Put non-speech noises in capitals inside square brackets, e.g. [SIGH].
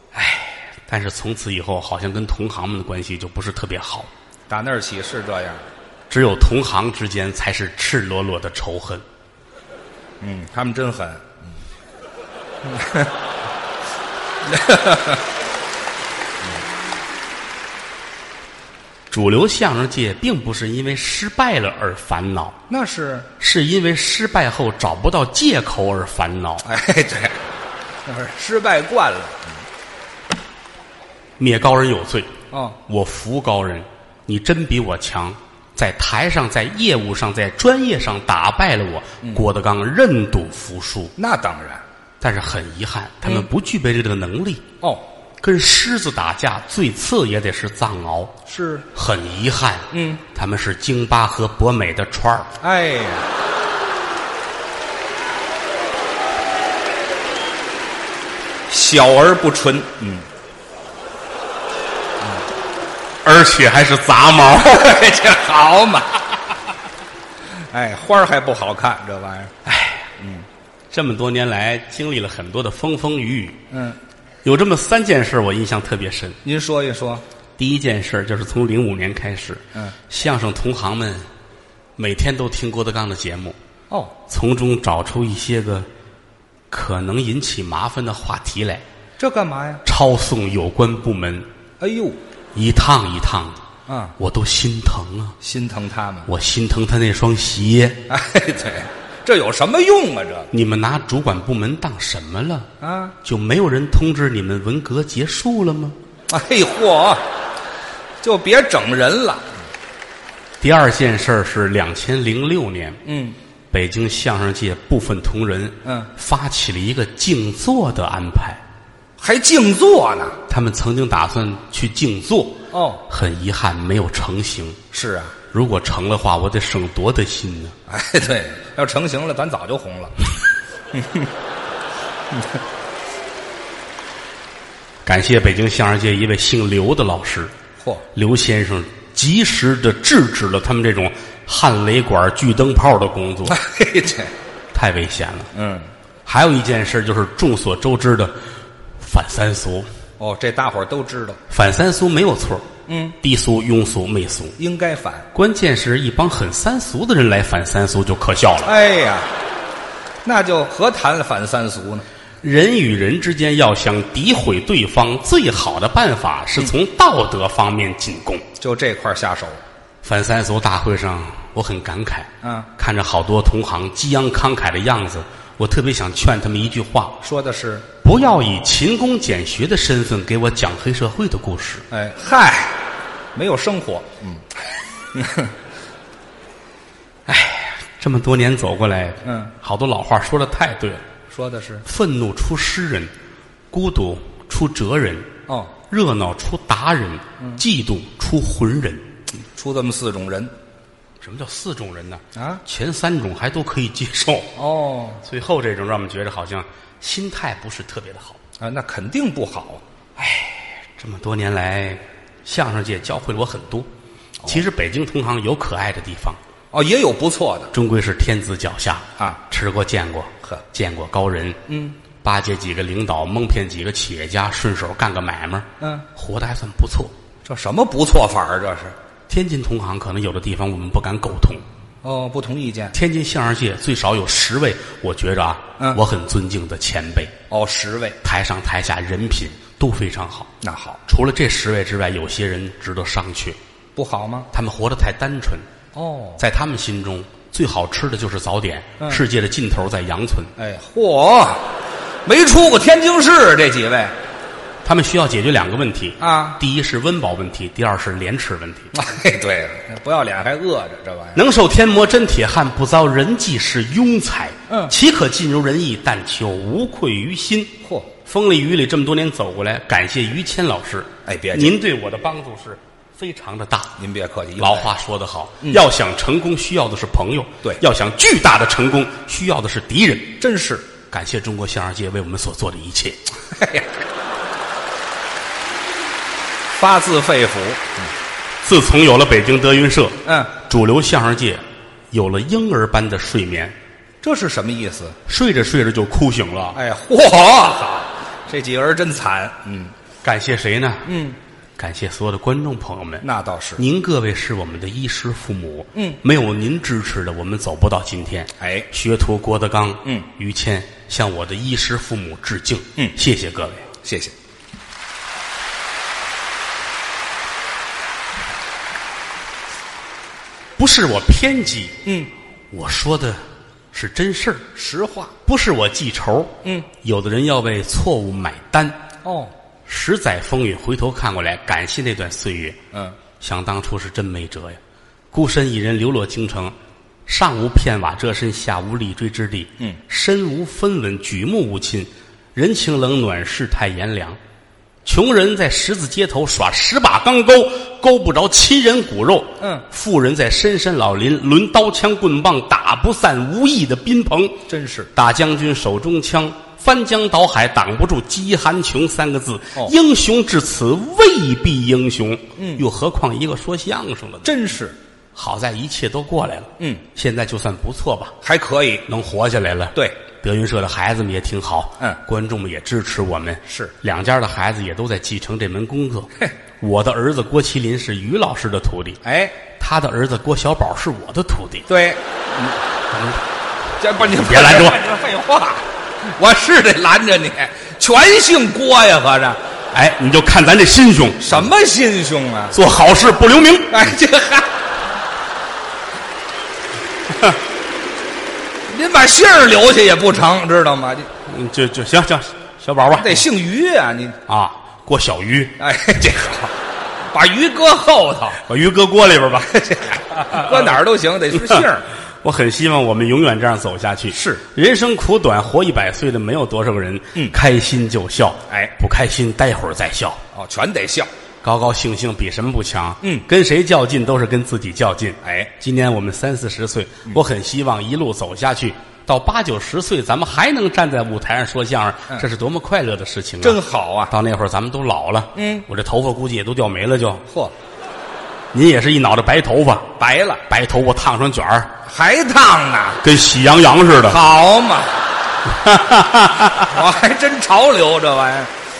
但是从此以后，好像跟同行们的关系就不是特别好，打那儿起是这样，只有同行之间才是赤裸裸的仇恨。嗯，他们真狠。主流相声界并不是因为失败了而烦恼，那是，是因为失败后找不到借口而烦恼。哎， [LAUGHS] 对，那是失败惯了。灭高人有罪，哦，我服高人，你真比我强。在台上，在业务上，在专业上打败了我，郭德纲认赌服输。那当然。但是很遗憾，他们不具备这个能力。哦，跟狮子打架，最次也得是藏獒。是，很遗憾，嗯，他们是京巴和博美的川儿。哎呀，小而不纯，嗯，嗯而且还是杂毛。 [LAUGHS] 这好嘛。哎，花儿还不好看，这玩意儿。这么多年来，经历了很多的风风雨雨，嗯，有这么三件事我印象特别深。您说一说。第一件事就是从零五年开始，嗯，相声同行们每天都听郭德纲的节目，哦，从中找出一些个可能引起麻烦的话题来，这干嘛呀？抄送有关部门，哎呦，一趟一趟的，啊，我都心疼啊！心疼他们。我心疼他那双鞋。哎，对，这有什么用啊？这个你们拿主管部门当什么了？啊，就没有人通知你们文革结束了吗？哎嚯，就别整人了。第二件事儿是两千零六年，嗯，北京相声界部分同仁，嗯发起了一个静坐的安排。还静坐呢。他们曾经打算去静坐，哦，很遗憾没有成型。是啊。如果成了话，我得省多大心呢？哎，对，要成型了，咱早就红了。感谢北京相声界一位姓刘的老师，嚯，刘先生及时的制止了他们这种焊雷管、锯灯泡的工作，哎，这，太危险了。嗯，还有一件事就是众所周知的反三俗，哦，这大伙儿都知道，反三俗没有错儿，嗯，低俗、庸俗、媚俗，应该反。关键是一帮很三俗的人来反三俗就可笑了。哎呀，那就何谈反三俗呢？人与人之间要想诋毁对方，最好的办法是从道德方面进攻。就这块儿下手，反三俗大会上，我很感慨，嗯，看着好多同行激昂慷慨的样子，我特别想劝他们一句话：说的是，不要以勤工俭学的身份给我讲黑社会的故事。哎，嗨，没有生活，嗯这么多年走过来，嗯，好多老话说的太对了，说的是，愤怒出诗人，孤独出哲人，哦，热闹出达人，嗯嫉妒出浑人。出这么四种人什么叫四种人呢？啊？前三种还都可以接受，哦，最后这种让我们觉得好像心态不是特别的好。啊，那肯定不好。这么多年来，相声界教会了我很多。其实北京同行有可爱的地方，哦，也有不错的终归是天子脚下啊，吃过见过，呵见过高人，嗯，巴结几个领导，蒙骗几个企业家，顺手干个买卖，嗯，活得还算不错。这什么不错法儿？这是天津同行可能有的地方我们不敢苟同，哦，不同意见天津相声界最少有十位，我觉着啊，嗯我很尊敬的前辈，哦，十位台上台下人品都非常好。那好除了这十位之外，有些人值得商榷，不好吗？他们活得太单纯，哦，在他们心中最好吃的就是早点。嗯世界的尽头在羊村，哎，嚯，没出过天津市这几位 [LAUGHS] 他们需要解决两个问题，啊？第一是温饱问题，第二是廉耻问题。哎，对了，不要脸还饿着这玩意儿。能受天磨真铁汉，不遭人忌是庸才。嗯岂可尽如人意，但求无愧于心。嚯，风里雨里这么多年走过来，感谢于谦老师。哎别介您对我的帮助是非常的大。您别客气，老话说得好，要想成功需要的是朋友，嗯对要想巨大的成功需要的是敌人。真是，感谢中国相声界为我们所做的一切。哎呀，发自肺腑。自从有了北京德云社，嗯，主流相声界有了婴儿般的睡眠，这是什么意思？睡着睡着就哭醒了。哎，嚯，这几个人真惨。嗯感谢谁呢？嗯，感谢所有的观众朋友们。那倒是。您各位是我们的衣食父母，嗯，没有您支持的，我们走不到今天。哎，学徒郭德纲，嗯，于谦向我的衣食父母致敬，嗯谢谢各位。谢谢。不是我偏激，嗯，我说的是真事儿，实话。不是我记仇。嗯，有的人要为错误买单，哦，十载风雨回头看过来，感谢那段岁月。嗯，想当初是真没辙呀，孤身一人流落京城，上无片瓦遮身，下无立锥之地，嗯，身无分文，举目无亲，人情冷暖，世态炎凉。穷人在十字街头耍十把钢钩，勾不着亲人骨肉；嗯富人在深山老林抡刀枪棍棒，打不散无义的宾朋。真是。大将军手中枪，翻江倒海挡不住“饥寒穷”三个字。哦英雄至此未必英雄，嗯，又何况一个说相声的呢？真是，好在一切都过来了，嗯，现在就算不错吧，还可以。能活下来了。，对，德云社的孩子们也挺好，嗯观众们也支持我们，是两家的孩子也都在继承这门工作嘿。我的儿子郭麒麟是于老师的徒弟，哎，他的儿子郭小宝是我的徒弟。对，这不你别拦着我这废话，我是得拦着你，全姓郭呀，合着哎，你就看咱这心胸，什么心胸啊？做好事不留名。哎，这还， [LAUGHS] 您把姓儿留下也不成，知道吗？你嗯，就就行行，小宝吧，得姓于啊，你啊，郭小鱼，哎， [LAUGHS] 这好，把于搁后头，把鱼搁锅里边 [LAUGHS] 吧。这啊搁哪儿都行，得是姓 [LAUGHS] 儿。我很希望我们永远这样走下去。是，人生苦短，活一百岁的没有多少个人。嗯开心就笑，哎不开心待会儿再笑。哦，全得笑。高高兴兴比什么不强？嗯跟谁较劲都是跟自己较劲。哎嗯今年我们三四十岁，我很希望一路走下去，到八九十岁，咱们还能站在舞台上说相嗯声，这是多么快乐的事情啊！真好啊！到那会儿咱们都老了，嗯我这头发估计也都掉没了就，嚯，您也是一脑袋白头发，白了白头发烫成卷儿，还烫呢，跟喜羊羊似的。 [LAUGHS] 好嘛！我还真潮流这玩意儿，